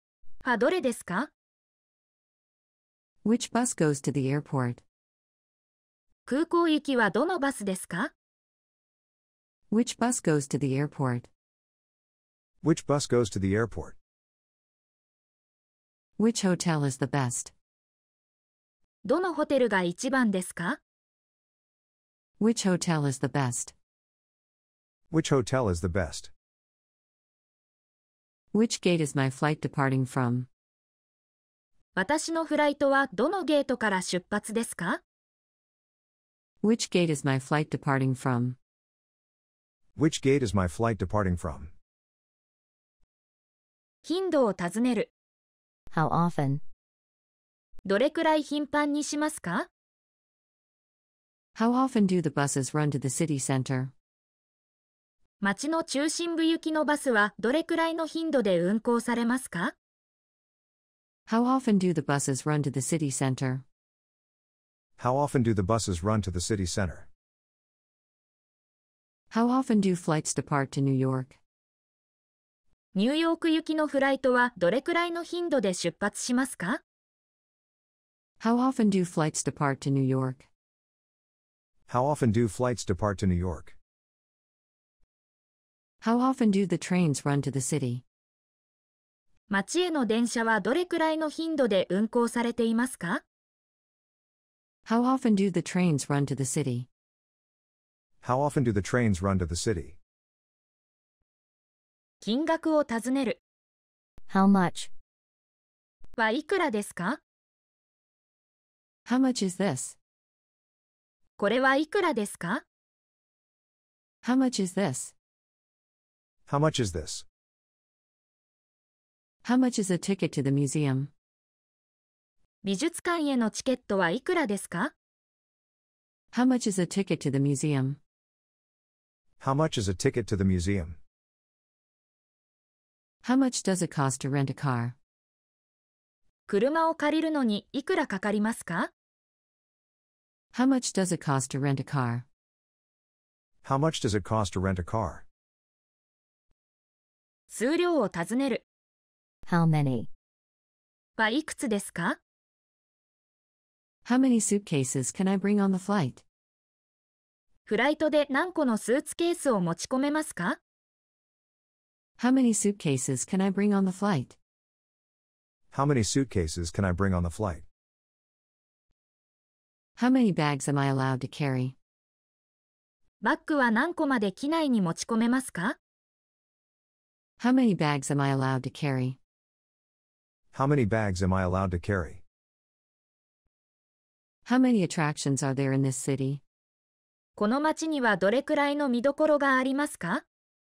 はどれですか Which bus goes to the airport? 空港行きはどのバスですか Which bus goes to the airport? Which bus goes to the airport? Which hotel is the best? どのホテルが一番ですか Which hotel is the best? Which hotel is the best? Which gate is my flight departing from? 私のフライトはどのゲートから出発ですか Which gate is my flight departing from? Which gate is my flight departing from? 頻度を尋ねる。How often? どれくらい頻繁にしますか How often do the buses run to the city center? 街の中心部行きのバスはどれくらいの頻度で運行されますか How often do the buses run to the city center? How often do the buses run to the city center? How often do flights depart to New York? ニューヨーク行きのフライトはどれくらいの頻度で出発しますか How often do flights depart to New York? How often do flights depart to New York? How often do the trains run to the city? 街への電車はどれくらいの頻度で運行されていますか How often do the trains run to the city? How often do the trains run to the city? 金額を尋ねる。How much? はいくらですか How much is this? これはいくらですか How much is this? How much is this? How much is a ticket to the museum? 美術館へのチケットはいくらですか How much is a ticket to the museum? How much is a ticket to the museum? How much does it cost to rent a car? 車を借りるのにいくらかかりますか How much does it cost to rent a car? How much does it cost to rent a car? 数量を尋ねる。How many? はいくつですか How many suitcases can I bring on the flight? フライトで何個のスーツケースを持ち込めますか How many suitcases can I bring on the flight? How many suitcases can I bring on the flight? How many bags am I allowed to carry? バッグは何個まで機内に持ち込めますか How many bags am I allowed to carry? How many bags am I allowed to carry? How many attractions are there in this city? この街にはどれくらいの見どころがありますか